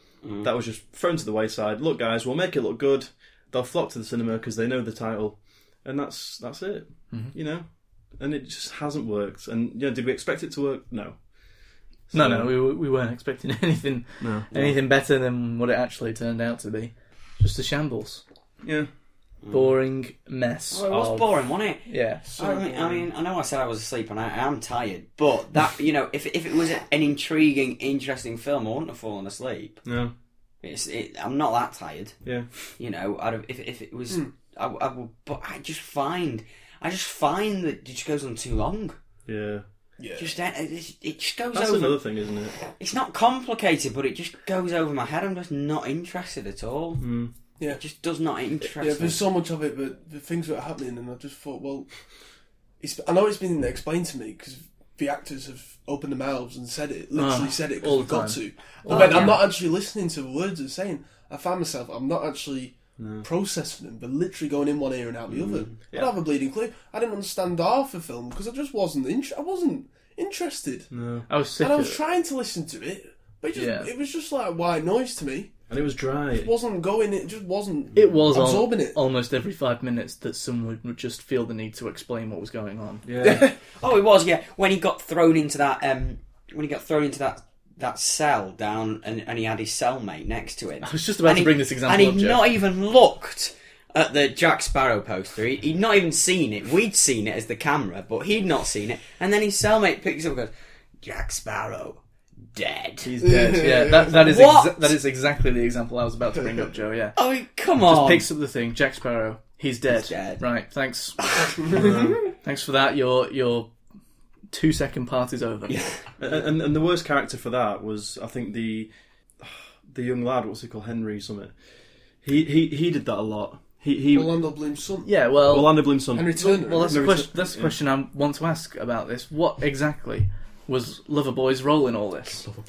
Mm. That was just thrown to the wayside. Look, guys, we'll make it look good. They'll flock to the cinema because they know the title, and that's that's it. Mm-hmm. You know, and it just hasn't worked. And you know, did we expect it to work? No. no, Um, no, we were- we weren't expecting anything anything better than what it actually turned out to be. Just a shambles, Yeah. boring mess. Well, Oh, it was of- boring, wasn't it? Yeah, I mean, I mean, I know I said I was asleep and I am tired, but that you know, if if it was an intriguing, interesting film, I wouldn't have fallen asleep. No. It's, it, I'm not that tired, Yeah. you know. I'd have, if if it was, I, I would, but I just find, I just find that it just goes on too long. Yeah. Yeah. Just uh, it, just- it just goes That's over. another thing, isn't it? It's not complicated, but it just goes over my head. I'm just not interested at all. Hmm. Yeah. It just does not Yeah, interest me. there's so much of it, but the things that are happening, and I just thought, well, it's, I know it's been explained to me because the actors have opened their mouths and said it, literally Ah, said it all because the we got time. to. But then I'm not actually listening to the words they're saying. I found myself, I'm not actually processing them, but literally going in one ear and out the other. Mm, I don't have a bleeding clue. I didn't understand half the film because I just wasn't. Int- I wasn't interested, I was sick. and I Of was it. trying to listen to it, but it, just, Yeah. it was just like white noise to me. And it was dry. It wasn't going. It just wasn't. It was al- absorbing it. almost every five minutes that someone would just feel the need to explain what was going on. Yeah. Oh, it was yeah. When he got thrown into that, um, when he got thrown into that that cell down, and, and he had his cellmate next to him. I was just about to bring this example and up, he Jeff. not even looked at the Jack Sparrow poster. He, he'd not even seen it. We'd seen it as the camera, but he'd not seen it. And then his cellmate picks up and goes, "Jack Sparrow, dead." He's dead. yeah, that, that is What? exa- that is exactly the example I was about to bring up, Joe. Yeah, I mean, come on. picks up the thing. Jack Sparrow. He's dead. Um, dead. Right. Thanks. thanks for that. Your your two second part is over. And, and, and the worst character for that was, I think, the the young lad, what's he called? Henry something. He he, he did that a lot. He, he Orlando Bloom's son. Yeah. Well. Orlando Bloom's son. Henry Turner. well, that's the Maybe question. so- That's the question I want to ask about this. What exactly was Loverboy's role in all this?